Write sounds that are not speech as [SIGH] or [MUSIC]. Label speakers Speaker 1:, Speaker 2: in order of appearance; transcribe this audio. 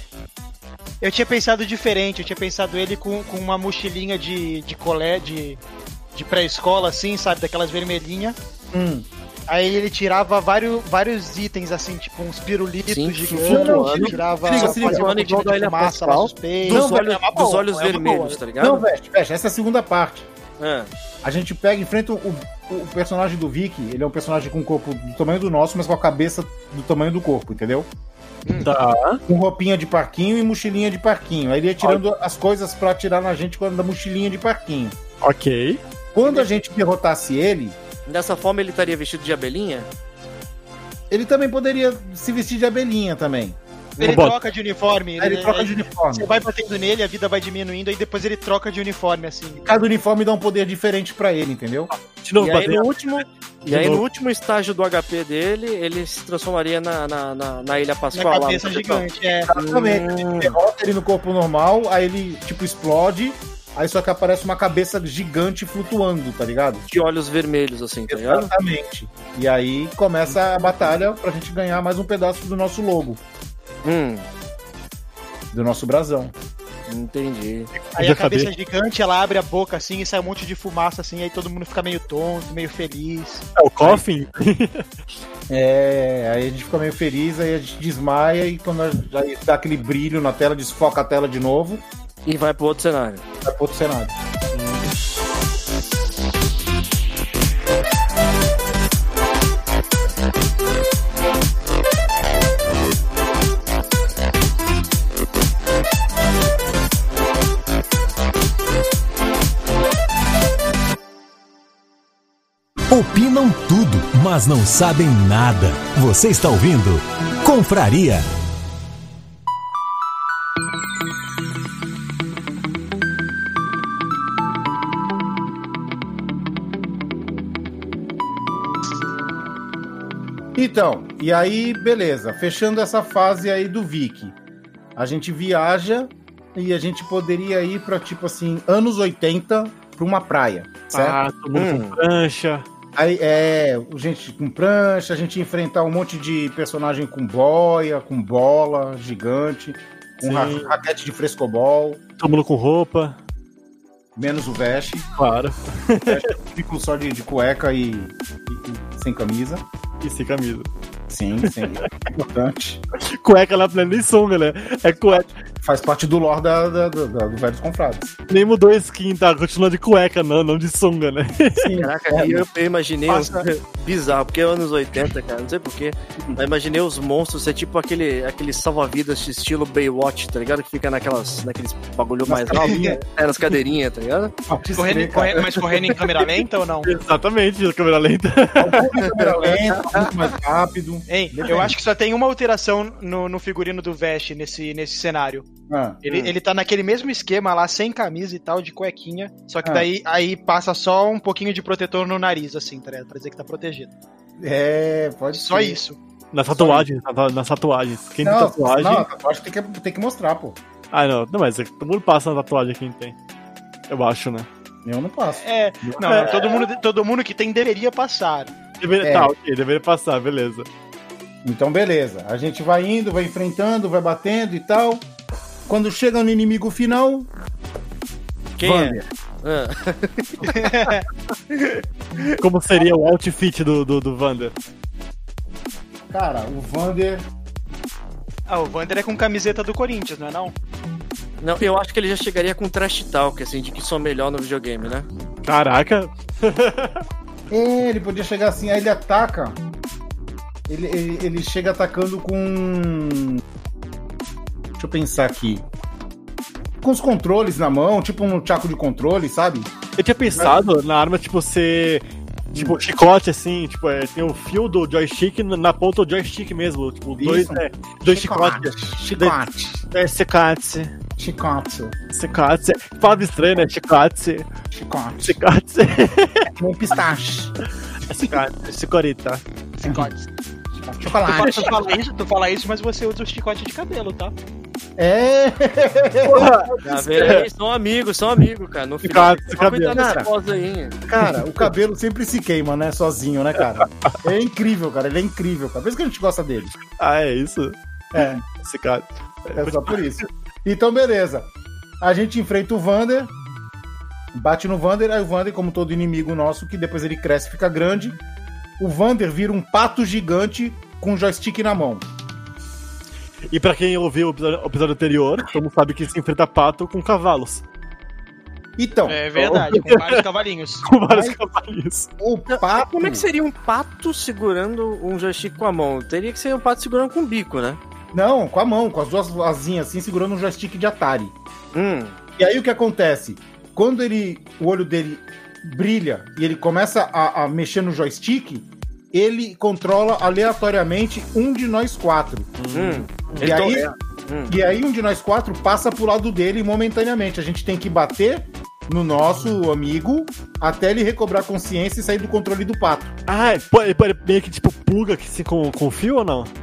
Speaker 1: Eu tinha pensado diferente, eu tinha pensado ele com, com uma mochilinha de, de colé, de, de pré-escola, assim, sabe? Daquelas vermelhinhas.
Speaker 2: Hum.
Speaker 1: Aí ele tirava vários, vários itens, assim, tipo uns pirulitos
Speaker 3: Sim,
Speaker 1: gigantes.
Speaker 2: flutuando.
Speaker 1: ele tirava
Speaker 2: Sim, sim,
Speaker 1: fazia uma
Speaker 3: flutuando igual
Speaker 1: cortina
Speaker 3: da Ilha
Speaker 1: de fumaça
Speaker 3: Pascal.
Speaker 1: lá nos peitos.
Speaker 3: Dos
Speaker 2: Não,
Speaker 3: olhos,
Speaker 1: É uma
Speaker 3: dos
Speaker 1: boa,
Speaker 3: olhos
Speaker 1: é uma
Speaker 3: vermelhos,
Speaker 1: boa.
Speaker 3: tá ligado?
Speaker 2: Não, Veste, Veste, essa é a segunda parte.
Speaker 3: É.
Speaker 2: A gente pega, enfrenta o, o personagem do Vic, ele é um personagem com o corpo do tamanho do nosso, mas com a cabeça do tamanho do corpo, entendeu?
Speaker 4: Tá.
Speaker 2: com roupinha de parquinho e mochilinha de parquinho. Aí ele ia tirando as coisas pra atirar na gente quando da mochilinha de parquinho.
Speaker 4: Ok.
Speaker 2: Quando a gente derrotasse ele,
Speaker 3: Dessa forma ele estaria vestido de abelhinha?
Speaker 2: ele também poderia se vestir de abelhinha também.
Speaker 1: Ele
Speaker 4: Roboto.
Speaker 1: troca de uniforme.
Speaker 2: Aí ele troca de
Speaker 1: Você
Speaker 2: uniforme.
Speaker 1: vai batendo nele, a vida vai diminuindo, e depois ele troca de uniforme, assim.
Speaker 2: Cada uniforme dá um poder diferente pra ele, entendeu?
Speaker 4: De novo,
Speaker 3: E aí, né?
Speaker 1: é-
Speaker 4: bateu.
Speaker 3: no último, e aí no último estágio do HP dele, ele se transformaria na, na, na, na Ilha
Speaker 1: Na
Speaker 3: Pascoal. lá no
Speaker 1: cabeça
Speaker 3: Tetão.
Speaker 1: gigante, é.
Speaker 2: Exatamente. A
Speaker 3: Hum.
Speaker 2: gente derrota ele no corpo normal, aí ele, tipo, explode. Aí só que aparece uma cabeça gigante flutuando, tá ligado?
Speaker 3: De olhos vermelhos, assim, tá ligado?
Speaker 2: Exatamente. E aí começa a batalha pra gente ganhar mais um pedaço do nosso logo,
Speaker 3: Hum,
Speaker 2: do nosso brasão.
Speaker 3: entendi.
Speaker 1: Aí
Speaker 4: já
Speaker 1: a cabeça é
Speaker 4: sabia.
Speaker 1: gigante, ela abre a boca, assim, e sai um monte de fumaça, assim, aí todo mundo fica meio tonto, meio feliz.
Speaker 4: É o Coffin?
Speaker 2: É, aí a gente fica meio feliz, aí a gente desmaia e quando a- aí dá aquele brilho na tela, desfoca a tela de novo,
Speaker 3: E vai pro outro cenário.
Speaker 2: vai pro outro cenário.
Speaker 5: Opinam tudo, mas não sabem nada. Você está ouvindo? Confraria.
Speaker 2: Então, e aí, beleza, fechando essa fase aí do Vic, a gente viaja e a gente poderia ir pra tipo assim, anos 80, pra uma praia, certo?
Speaker 4: Ah, todo mundo
Speaker 3: Hum.
Speaker 4: com prancha.
Speaker 2: Aí é, gente com prancha, a gente ia enfrentar um monte de personagem com boia, com bola gigante, com ra-
Speaker 4: Sim.
Speaker 2: raquete de frescobol,
Speaker 4: Todo mundo com roupa.
Speaker 2: menos o Vest.
Speaker 4: Claro.
Speaker 2: ficam só de, de cueca e, e- e sem camisa.
Speaker 4: E sem camisa.
Speaker 2: Sim, sim. [LAUGHS] importante.
Speaker 4: Cueca lá, não é nem sunga, né? É cueca.
Speaker 2: Faz parte do lore da, da, da- da- do Velhos Confrades.
Speaker 4: Nem mudou a skin, tá? Continua de cueca, não, não de sunga, né? [LAUGHS]
Speaker 2: Sim,
Speaker 3: Caraca,
Speaker 2: é,
Speaker 3: eu, eu imaginei
Speaker 1: Passa.
Speaker 3: um- bizarro, porque é anos 80, cara, não sei porquê. Mas imaginei os monstros ser tipo aquele, aquele salva-vidas estilo Baywatch, tá ligado? Que fica naquelas, naqueles bagulho mais alto, né? É, nas cadeirinhas, tá ligado?
Speaker 2: pode
Speaker 1: Correndo,
Speaker 2: crer, cara.
Speaker 1: corre- mas correndo em câmera lenta ou não?
Speaker 4: Exatamente, a câmera lenta.
Speaker 2: Câmera lenta, É, muito mais rápido.
Speaker 1: Hein, eu
Speaker 2: Depende.
Speaker 1: acho que só tem uma alteração no, no figurino do Vest nesse, nesse cenário.
Speaker 2: Ah,
Speaker 1: Ele, ele tá naquele mesmo esquema lá, sem camisa e tal, de cuequinha. Só que
Speaker 2: Ah.
Speaker 1: daí aí passa só um pouquinho de protetor no nariz, assim, tá ligado? Pra dizer que tá protegido.
Speaker 2: é, pode
Speaker 1: Só
Speaker 2: ser.
Speaker 1: isso.
Speaker 4: Nas tatuagens, na- nas tatuagens. Quem tem
Speaker 2: Não,
Speaker 4: tatuagem.
Speaker 2: não, tatuagem tem que, tem que mostrar, pô.
Speaker 4: Ah, não, não, mas é que todo mundo passa na tatuagem quem tem. Eu acho, né?
Speaker 2: Eu não passo.
Speaker 1: É. Não,
Speaker 4: É.
Speaker 1: não, todo, mundo, todo mundo que tem deveria passar.
Speaker 4: Deveria,
Speaker 2: É.
Speaker 4: Tá, ok, deveria passar, beleza.
Speaker 2: Então, beleza. A gente vai indo, vai enfrentando, vai batendo e tal. Quando chega no inimigo final,
Speaker 3: Quem
Speaker 2: Vander.
Speaker 3: é?
Speaker 4: Como seria o outfit do, do, do Wander?
Speaker 2: Cara, o Vander.
Speaker 1: Ah, o Wander é com camiseta do Corinthians, não é não?
Speaker 3: Ah, não, eu acho que ele já chegaria com trash talk, assim, de que sou melhor no videogame, né?
Speaker 4: Caraca,
Speaker 2: É, ele podia chegar assim, aí ele ataca. Ele, ele, ele chega atacando com. Deixa eu pensar aqui. Com os controles na mão, tipo um tchaco de controle, sabe?
Speaker 4: eu tinha pensado na arma, tipo, ser. Tipo, chicote, assim, tipo, é, tem o fio do joystick na- na ponta do joystick mesmo. Tipo, dois,
Speaker 2: Isso.
Speaker 4: é, dois chicotes.
Speaker 2: Chicote.
Speaker 4: É, chicote.
Speaker 2: Chicote.
Speaker 4: Chicote. Fala estranho, né? Chicote.
Speaker 2: Chicote.
Speaker 4: Chicote.
Speaker 2: Chicote. um Pistache.
Speaker 4: Chicote. Chicorita.
Speaker 1: Chicote.
Speaker 2: Chocolate.
Speaker 1: Tu fala, isso, tu fala isso, mas você usa o chicote de cabelo, tá?
Speaker 2: É.
Speaker 3: Tá vendo? Eles são amigos, são amigos, cara. No final, tá
Speaker 4: Cara,
Speaker 3: tem que tomar cuidado
Speaker 2: cara.
Speaker 3: nessa pose aí.
Speaker 2: Cara, o cabelo sempre se queima, né? Sozinho, né, cara? Ele é incrível, cara. Ele é incrível, cara. Por isso que a gente gosta dele.
Speaker 4: Ah, é isso?
Speaker 2: É.
Speaker 4: Chicote.
Speaker 2: É só por isso. Então, beleza. A gente enfrenta o Vander. Bate no Vander. Aí o Vander, como todo inimigo nosso, que depois ele cresce e fica grande. O Vander vira um pato gigante com um joystick na mão.
Speaker 4: E pra quem ouviu o episódio, o episódio anterior, todo mundo sabe que se enfrenta pato com cavalos. [LAUGHS]
Speaker 2: Então,
Speaker 1: É verdade, com [LAUGHS] vários cavalinhos.
Speaker 4: Com vários cavalinhos.
Speaker 2: o pato.
Speaker 3: Como é que seria um pato segurando um joystick com a mão? Teria que ser um pato segurando com o bico, né?
Speaker 2: Não, com a mão, com as duas asinhas assim, segurando um joystick de Atari.
Speaker 3: Hum.
Speaker 2: E aí o que acontece? Quando ele. O olho dele brilha e ele começa a, a mexer no joystick, ele controla aleatoriamente um de nós quatro.
Speaker 3: Hum.
Speaker 2: E aí,
Speaker 1: é.
Speaker 3: Hum.
Speaker 2: e aí um de nós quatro passa pro lado dele momentaneamente. A gente tem que bater no nosso amigo até ele recobrar a consciência e sair do controle do pato.
Speaker 4: Ah, é, pô, ele- pô, ele meio que tipo pluga que se com, com fio ou não?